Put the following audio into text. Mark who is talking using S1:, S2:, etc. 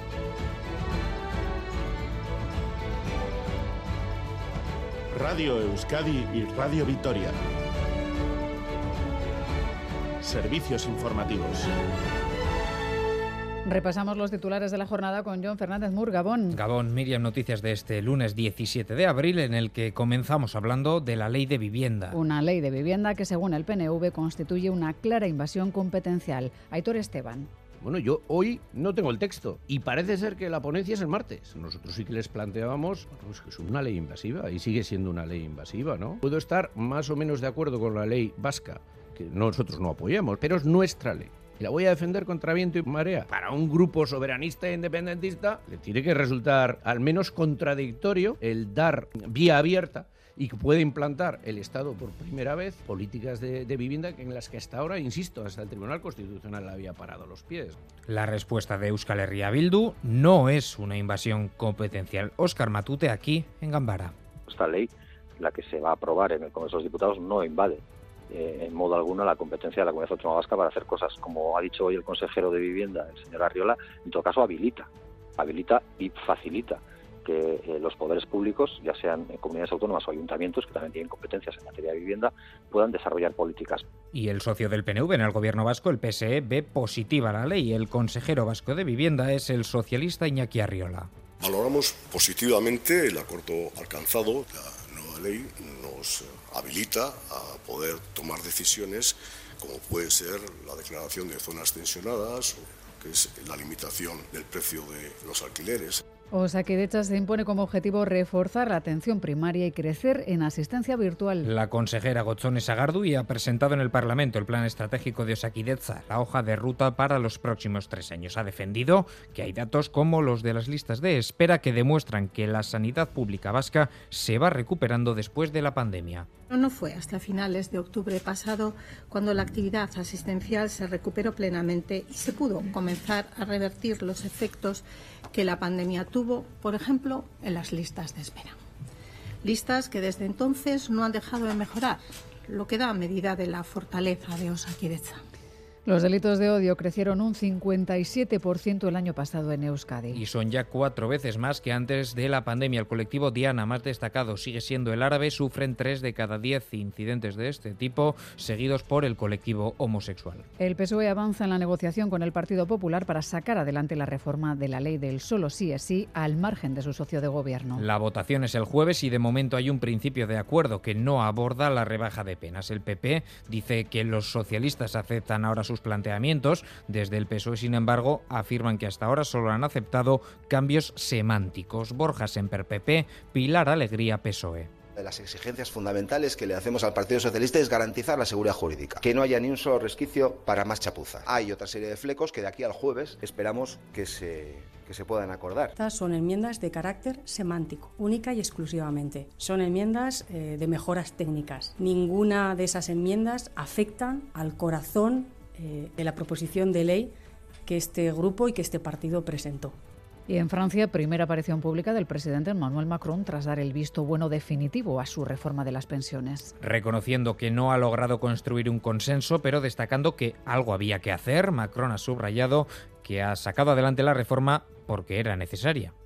S1: Radio Euskadi y Radio Vitoria. Servicios informativos.
S2: Repasamos los titulares de la jornada con John Fernández Mur, Gabón.
S3: Gabón, Miriam, noticias de este lunes 17 de abril en el que comenzamos hablando de la ley de vivienda.
S2: Una ley de vivienda que según el PNV constituye una clara invasión competencial. Aitor Esteban.
S4: Bueno, yo hoy no tengo el texto y parece ser que la ponencia es el martes. Nosotros sí que les planteábamos pues, que es una ley invasiva y sigue siendo una ley invasiva, ¿no? Puedo estar más o menos de acuerdo con la ley vasca, que nosotros no apoyamos, pero es nuestra ley. Y la voy a defender contra viento y marea. Para un grupo soberanista e independentista le tiene que resultar al menos contradictorio el dar vía abierta y que puede implantar el Estado por primera vez políticas de, de, vivienda en las que hasta ahora, insisto, hasta el Tribunal Constitucional le había parado los pies.
S3: La respuesta de Euskal Herria Bildu no es una invasión competencial. Óscar Matute aquí en Gambara.
S5: Esta ley, la que se va a aprobar en el Congreso de los Diputados, no invade eh, en modo alguno la competencia de la Comunidad Autónoma Vasca para hacer cosas. Como ha dicho hoy el consejero de Vivienda, el señor Arriola, en todo caso habilita, habilita y facilita que eh, los poderes públicos, ya sean comunidades autónomas o ayuntamientos, que también tienen competencias en materia de vivienda, puedan desarrollar políticas.
S3: Y el socio del PNV en el gobierno vasco, el PSE, ve positiva la ley. El consejero vasco de Vivienda es el socialista Iñaki Arriola.
S6: Valoramos positivamente el acuerdo alcanzado. La ley nos habilita a poder tomar decisiones como puede ser la declaración de zonas tensionadas, que es la limitación del precio de los alquileres.
S2: Osakidecha se impone como objetivo reforzar la atención primaria y crecer en asistencia virtual.
S3: La consejera Gotzone Sagardui ha presentado en el Parlamento el plan estratégico de Osakidecha, la hoja de ruta para los próximos tres años. Ha defendido que hay datos como los de las listas de espera que demuestran que la sanidad pública vasca se va recuperando después de la pandemia.
S7: No fue hasta finales de octubre pasado cuando la actividad asistencial se recuperó plenamente y se pudo comenzar a revertir los efectos que la pandemia tuvo, por ejemplo, en las listas de espera. Listas que desde entonces no han dejado de mejorar, lo que da medida de la fortaleza de Osakidecha.
S2: Los delitos de odio crecieron un 57% el año pasado en Euskadi.
S3: Y son ya cuatro veces más que antes de la pandemia. El colectivo Diana, más destacado, sigue siendo el árabe. Sufren tres de cada diez incidentes de este tipo, seguidos por el colectivo homosexual.
S2: El PSOE avanza en la negociación con el Partido Popular para sacar adelante la reforma de la ley del solo sí es sí al margen de su socio de gobierno.
S3: La votación es el jueves y de momento hay un principio de acuerdo que no aborda la rebaja de penas. El PP dice que los socialistas aceptan ahora sus planteamientos. Desde el PSOE, sin embargo, afirman que hasta ahora solo han aceptado cambios semánticos. Borja Semper PP, Pilar Alegría PSOE
S8: de las exigencias fundamentales que le hacemos al Partido Socialista es garantizar la seguridad jurídica, que no haya ni un solo resquicio para más chapuza. Hay otra serie de flecos que de aquí al jueves esperamos que se que se puedan acordar.
S9: Estas son enmiendas de carácter semántico, única y exclusivamente. Son enmiendas eh, de mejoras técnicas. Ninguna de esas enmiendas afectan al corazón eh, de la proposición de ley que este grupo y que este partido presentó.
S2: Y en Francia, primera aparición pública del presidente Emmanuel Macron tras dar el visto bueno definitivo a su reforma de las pensiones.
S3: Reconociendo que no ha logrado construir un consenso, pero destacando que algo había que hacer, Macron ha subrayado que ha sacado adelante la reforma porque era necesaria.